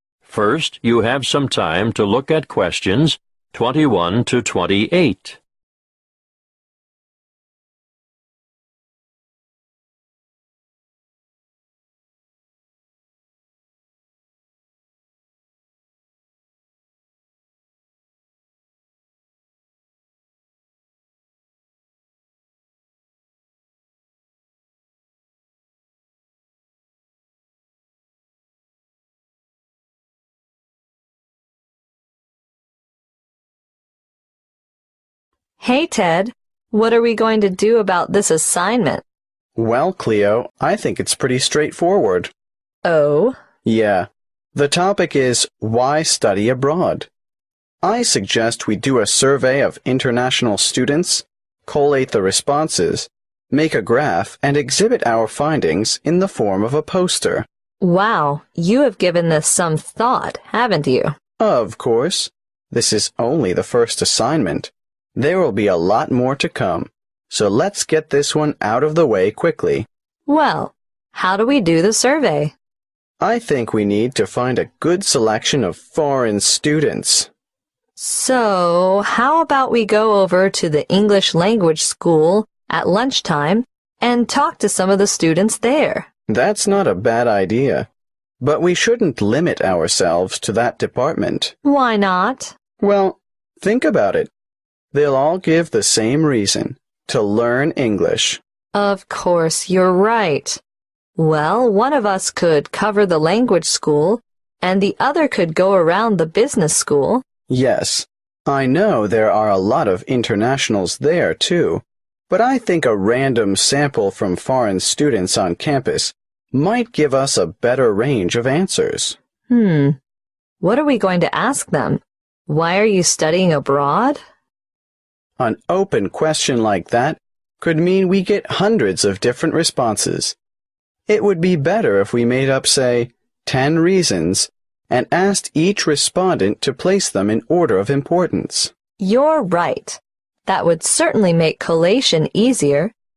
First, you have some time to look at questions 21 to 28. Hey, Ted. What are we going to do about this assignment? Well, Cleo, I think it's pretty straightforward. Oh, Yeah. The topic is why study abroad? I suggest we do a survey of international students, collate the responses, make a graph, and exhibit our findings in the form of a poster. wow. You have given this some thought, haven't you? Of course, this is only the first assignment. There will be a lot more to come, so let's get this one out of the way quickly. Well, how do we do the survey? I think we need to find a good selection of foreign students. So, how about we go over to the English language school at lunchtime and talk to some of the students there? That's not a bad idea. But we shouldn't limit ourselves to that department. Why not? Well, think about it. They'll all give the same reason to learn English. Of course, you're right. Well, one of us could cover the language school, and the other could go around the business school. Yes, I know there are a lot of internationals there too, but I think a random sample from foreign students on campus might give us a better range of answers. Hmm. What are we going to ask them? Why are you studying abroad? An open question like that could mean we get hundreds of different responses. It would be better if we made up, say, 10 reasons and asked each respondent to place them in order of importance. You're right. That would certainly make collation easier.